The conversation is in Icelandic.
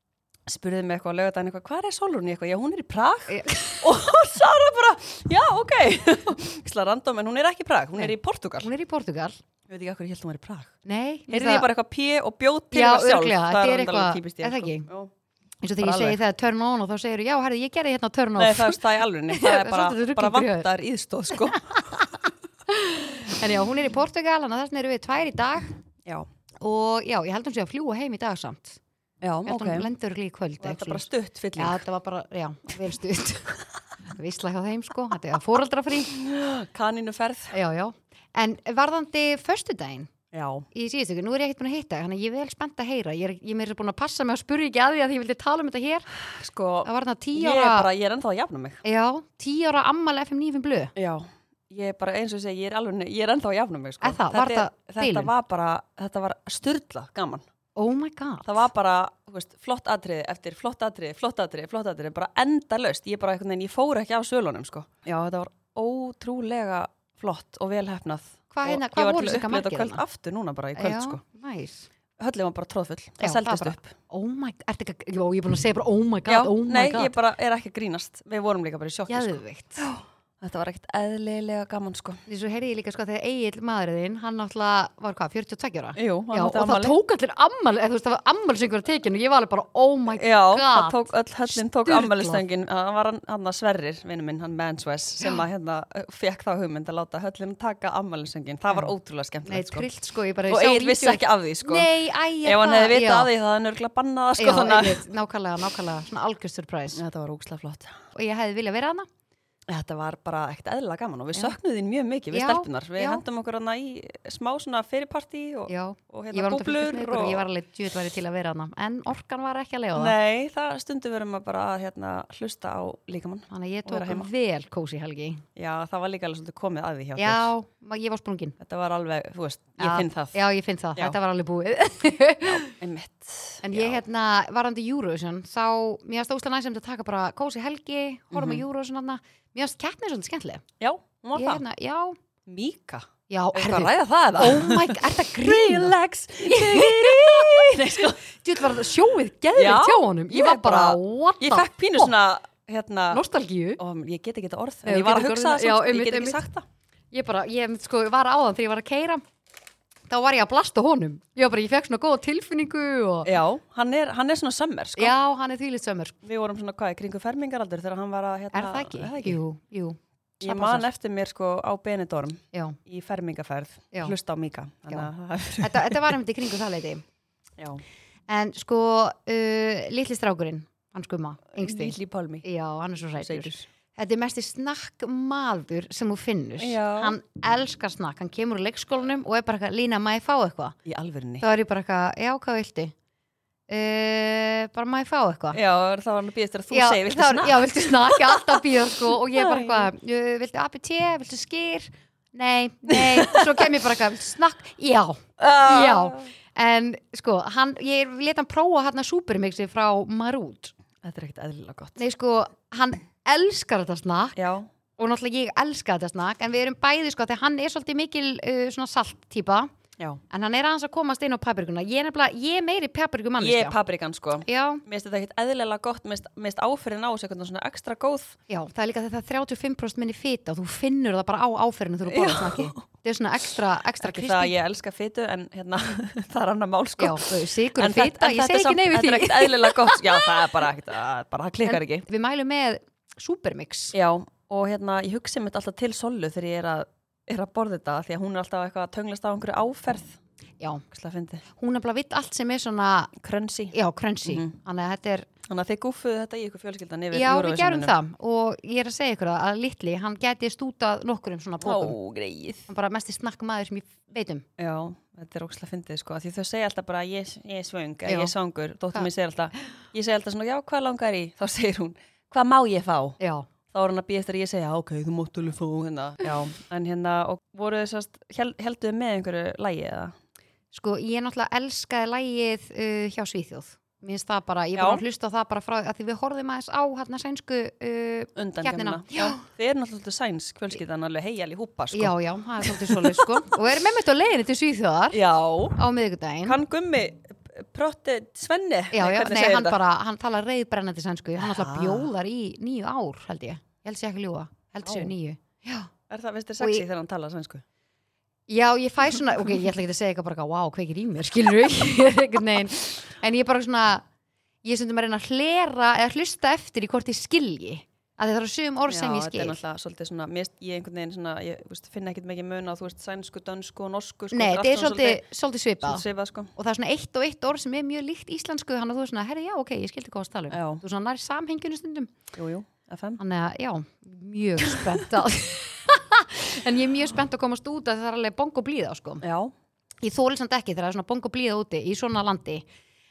spurði mig eitthvað á lögadaginn eitthvað, hvað er Solrún í eitthvað? Já, hún er í Prag. Já. og Sara bara, já, ok. Ísla random, en hún er ekki í Prag, Eh. hún er í Portugal. Hún er í Portugal Ég veit ekki hvað ég held hún var í Prag. Nei, mér Heyrði það- ég bara eitthvað P og bjóð til Já, það sjálf. örugglega, það þetta er sko. er eitthvað, eitthvað- típist er ég. það ekki? Jó. eins og þegar ég bara segi það er turn on og þá segir já, herði, ég gerði hérna turn Nei, off það er stæði alveg, það Það er er bara, svolítið bara ruglingur í höfuð. vantar íðstóð, sko. En já, hún er í Portugal, þannig að þess vegna erum við tvær í dag Já, og já, ég held hún sé að fljúa heim í dag samt já, Ég held ok. hún lendur líka í kvöld Og Þetta eitthvað er bara stutt Já, fylling. þetta var bara, já, vel stutt Vísla hjá þeim sko, þetta er fóraldrafrí Kaninu ferð. Já, já, en varðandi föstudaginn Já, í síðustu ykkur, nú er ég ekkert búin að hitta þannig að ég er vel spennt að heyra, ég er, ég er meira búin að passa mig að spurja ekki að því að því ég vildi tala um þetta hér sko, það var þarna ég tíu er ára bara, ég er ennþá að jafna mig. já, tíu ára ammali FM 9 blöð Já, ég er bara eins og segi, ég er alveg, ég er ennþá að jafna mig, sko. Er það? Þetta Var er- það Þetta bilun? var bara, þetta var styrla gaman. oh my god, Það var bara, þú veist, flott atriði eftir flott atriði, flott atriði, flott atriði, bara endalaust. Ég bara einhvern veginn, ég fór ekki af sölunum, sko. Já, þetta var ótrúlega flott og velhefnað. Hvað hérna- Og hvað ég var voru til að þetta upplifa þetta margir kvöld þarna? aftur núna bara í kvöld, já, sko. nice. Höllin var bara tróðfull, Já, það seldist það upp. oh my, ertu ekki, að- já, ég er búin að segja bara oh my god, Já, oh my nei, ég god bara er ekki að grínast. Við vorum líka bara í sjokki, sko. jæðvikt Þetta var ekkert eðlilega gaman, sko. eins og heyrði ég líka sko þegar Egil maðurinn hann náttúrulega var hvað, 42 ára Jú, hann Já, og átti það afmæli. tók allir ammal eða þú veist, það var ammalsöngur að tekinu og ég var alveg bara, oh my god Já, það tók öll, höllin tók Sturlað. ammælistöngin, það var hann, hann að Sverrir, vinnu minn, hann Manswes, sem að hérna fekk þá hugmynd að láta höllin taka ammælistöngin, það var ótrúlega Nei, skemmtilegt sko. trillt sko, ég bara Og sá Egil vissi vídeó- ekki af því sko, Nei, æja ef hann hefði vitað af því það er nörgulega bannað sko, Já, þannig að einmitt, nákvæmlega, nákvæmlega, svona algjör surprise Þetta var ógslag flott. Og ég hefði viljað vera hana Þetta var bara ekkert eðla gaman og við Já. söknuðum þín mjög mikið, við Já, stelpunar, við já. hendum okkur hana í smá svona fyrirparti og, Já, og ég hérna var búblur og... og... Ég var alveg djúið væri til að vera hana En orkan var ekki að leiða það Nei, það stundum verðum að bara hérna, hlusta á líkamann. Þannig að ég Og vera heima. tók vel kósi helgi Já, það var líka alveg svolítið komið að því hjá þér. Já, ma- ég var sprungin Þetta var alveg, þú veist, ég Já, finn það. Já, ég finn það, Já. þetta var alveg búið Einmitt. En ég hérna, varandi Eurovision, þá, mér finnst það úslega næsum að taka bara kósi helgi, horfum Mhm. mm á Eurovision hann, mér finnst keppnið svolítið skemmtileg. Já, hún var Ég það. hérna, já, Mika. já, Er það að herðu, ræða það eða? oh my god, er það grín? Relax. diggity. Nei, sko, Djútt var sjóið geðvikt Já, hjá honum, ég ég var er bara, bara- what ég the, fekk pínu svona, hérna, nostalgíu, ó, ég get ekki þetta orð, Nei, en þú ég var að getur hugsa ekki það, orðið- já, samt, ég einmitt, get ekki einmitt. sagt það. ég bara, ég sko, var áðan þegar ég var að keira, þá var ég að blasta honum, ég var bara, ég fekk svona góða tilfinningu og, Já, hann er, hann er svona sömmer, sko. já, hann er þvílið sömur, Við vorum svona, hvað, í kringu fermingaraldur þegar hann var að, hérna, er það ekki? Jú, jú, Ég sama man þar. eftir mér, sko, á Benidorm já, í fermingarferð, Já. hlusta á Mika. Þannig að það þetta, þetta var um þetta í kringu það leiti. Já. En sko, uh, litli strákurinn, hann skumma, yngsti. Lili Pálmi. Já, hann er svo sætur. Sætur. Þetta er mesti snakkmaður sem þú finnur. Já. Hann elskar snakk, hann kemur úr leikskólanum og er bara eitthvað, Lína, maður fá eitthvað? Í alvörinni. Þá er ég bara eitthvað, já, hvað viltu? Uh, bara maður fá eitthvað? Já, það var hann að býðast þegar þú já, segir, viltu þá- snakk? Já, viltu snakk, ég er alltaf býða sko og ég er bara Æ. eitthvað, "Eh, viltu APT, viltu skýr? Nei, nei, svo kem ég bara eitthvað, viltu snakk? Já, Ah. Já. en sko, hann, ég let hann prófa hann að supermixi frá Marút Þetta er ekkert eðlilega gott. Nei, sko, hann elskar þetta snakk Já. og náttúrulega ég elska þetta snakk en við erum bæði, sko, þegar hann er svolítið mikil uh, svona salt-típa Já. en hann er aðeins að komast inn á paprikuna ég er nefnilega, ég er meiri Ég er paprikumanniska paprikan, sko. Já, Mér finnst þetta ekkert eðlilega gott, mér finnst- mér finnst áferðin á þessu eitthvað svona ekstra góð. já, það er líka þetta 35% minni fita og þú finnur það bara á áferðinu þegar þú borðar snakki þetta er svona ekstra, ekstra Ekki það að krispí ég elska fytu, en hérna, það er annar mál, Já, sko. sigur En og fita, en ég segi er ekki samt- neyfi Þetta er því ekkert eðlilega gott, já, það er bara ekkert, það, bara, það klikkar ekki. Við mælum með supermix Já, og hérna, ég hugsi mitt alltaf til Sollu þegar ég er að, er að borða þetta, því að hún er alltaf eitthvað að tönglast á einhverju áferð. Já, Hvað finnst þið? hún er bara vitt allt sem er svona, Krönsi. já, crunchy Mhm. Þannig að þetta er Þannig að þið gúfuðu þetta í ykkur fjölskyldan yfir Já, við gerum Eurovisioninu. það og ég er að segja ykkur að, að litli, hann geti stútað nokkur um svona bókum. Ó, greið. Hann bara mesti snakkmaður sem ég veit um. Já, Þetta er ókslega fyndið sko, af því þau segja alltaf bara ég, ég er svöng, Já. eða ég er svangur, dóttir Ha. mín segir alltaf, ég segir alltaf svona, já, hvað langar í? Þá segir hún, hvað má ég fá? Já, Þá er hann að býja eftir að ég segja, ok, þú mátt alveg fá hérna. Já, en hérna, og voru þau sérst, hel, helduðu með einhverju lægi eða? sko ég náttúrulega elskaði lægið uh, hjá Svíþjóð. Mér finnst það bara, ég Já. bara hlusta á það bara frá að því við horfðum aðeins á hérna sænsku, uh, Undan Keppnina. Já. Þau eru náttúrulega svolítið sæns, fjölskyldan alveg heial í húpa sko. já, já, það er svolítið svolítið sko. Og erum með mitt á leiðinni til Svíþjóðar Já. á miðvikudaginn. Kann gummi, eh, protti, svenni, Já, já, hvernig nei, segir hann þetta? bara, hann talar reyðbrennandi sænsku, hann alltaf Ah. bjólar í nýju ár, held ég. Ég held sér ekki að ljúa, held sér Vá. nýju. Já. Er það, veist þér Og sexy í- þegar hann talar sænsku? Já, ég fæ svona, ok, ég ætla ekki að segja eitthvað bara eitthvað, wow, kveikir í mér, skilur við, neginn, en ég er bara svona, ég er stundum að reyna að hlera eða hlusta eftir í hvort ég skilji, að það eru sögum orð sem ég þetta er skil. náttúrulega svolítið svona, mér, ég einhvern veginn svona, ég veist, finn ekkert mikið mun á, þú veist, sænsku, dönsku og norsku, sko, Nei, allt þetta er svona svolítið, svolítið svolítið svipað svipað, sko. og það er svona eitt og eitt orð sem er mjög líkt íslensku, þannig að þú er svona, herri, já, ok, ég skildi hvað það tala um. Já. Þú svona nær samhenginu stundum, Jú, jú, FM. þannig að, já, mjög spennt að, en ég er mjög spennt að komast út að það er alveg bong og blíða, sko. Já, ég þóli samt ekki þegar það er svona bong og blíða úti í svona landi